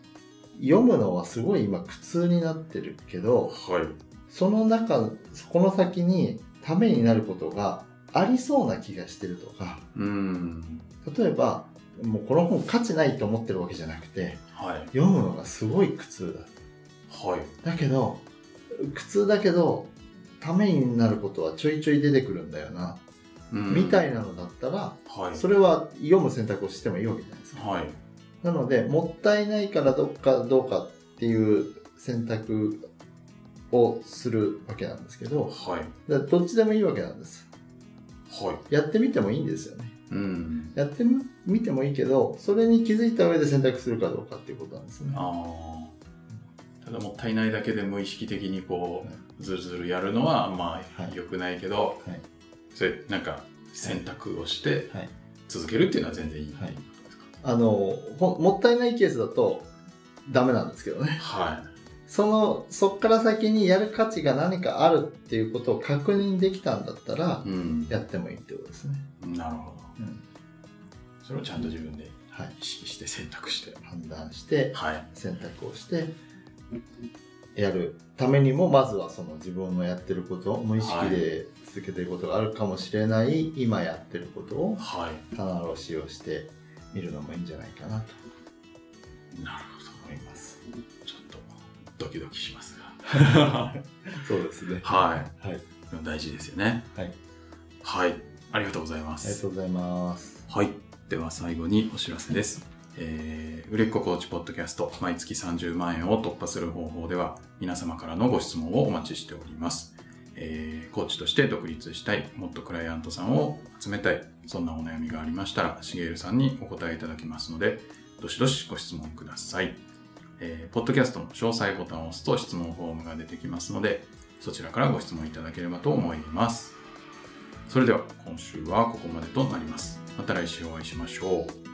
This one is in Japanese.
読むのはすごい今苦痛になってるけどはい。その中そこの先にためになることがありそうな気がしてるとかうん。例えばもうこの本価値ないと思ってるわけじゃなくてはい。読むのがすごい苦痛はい。だだけど苦痛だけどためになることはちょいちょい出てくるんだよな、うんみたいなのだったらはい。それは読む選択をしてもいいわけじゃないですかはい。なのでもったいないからどっかどうかっていう選択をするわけなんですけどはい。だからどっちでもいいわけなんですはい。やってみてもいいんですよねうん。やってみ見てもいいけどそれに気づいた上で選択するかどうかっていうことなんですねああ。ただもったいないだけで無意識的にこ、はいうずるずるやるのは、まあは、い良くないけど、はいそれ、なんか、選択をしてはい、続けるっていうのは全然いい。はいあのほもったいないケースだとダメなんですけどねはそのそっから先にやる価値が何かあるっていうことを確認できたんだったらい。うん。やってもいいってことですね、なるほど。うんそれをちゃんと自分ではい、意識して選択して。判断してはい。選択をしてやるためにもまずはその自分のやってること無意識で続けていくことがあるかもしれない、今やってることをはい。棚卸しをしてみるのもいいんじゃないかなとなるほ思います。ど。ちょっと、ドキドキしますが。そうですね。はい。はい、あり大事ですよね。はい。はい。ありがとうございまがすと。うございます。はい。では最後にお知らせです。えー売れっ子コーチポッドキャスト、毎月30万円を突破する方法では、皆様からのご質問をお待ちしております。えーコーチとして独立したい、もっとクライアントさんを集めたい、そんなお悩みがありましたら、しげるさんにお答えいただきますので、どしどしご質問ください。えーポッドキャストの詳細ボタンを押すと質問フォームが出てきますので、そちらからご質問いただければと思います。それでは今週はここまでとなります。また来週お会いしましょう。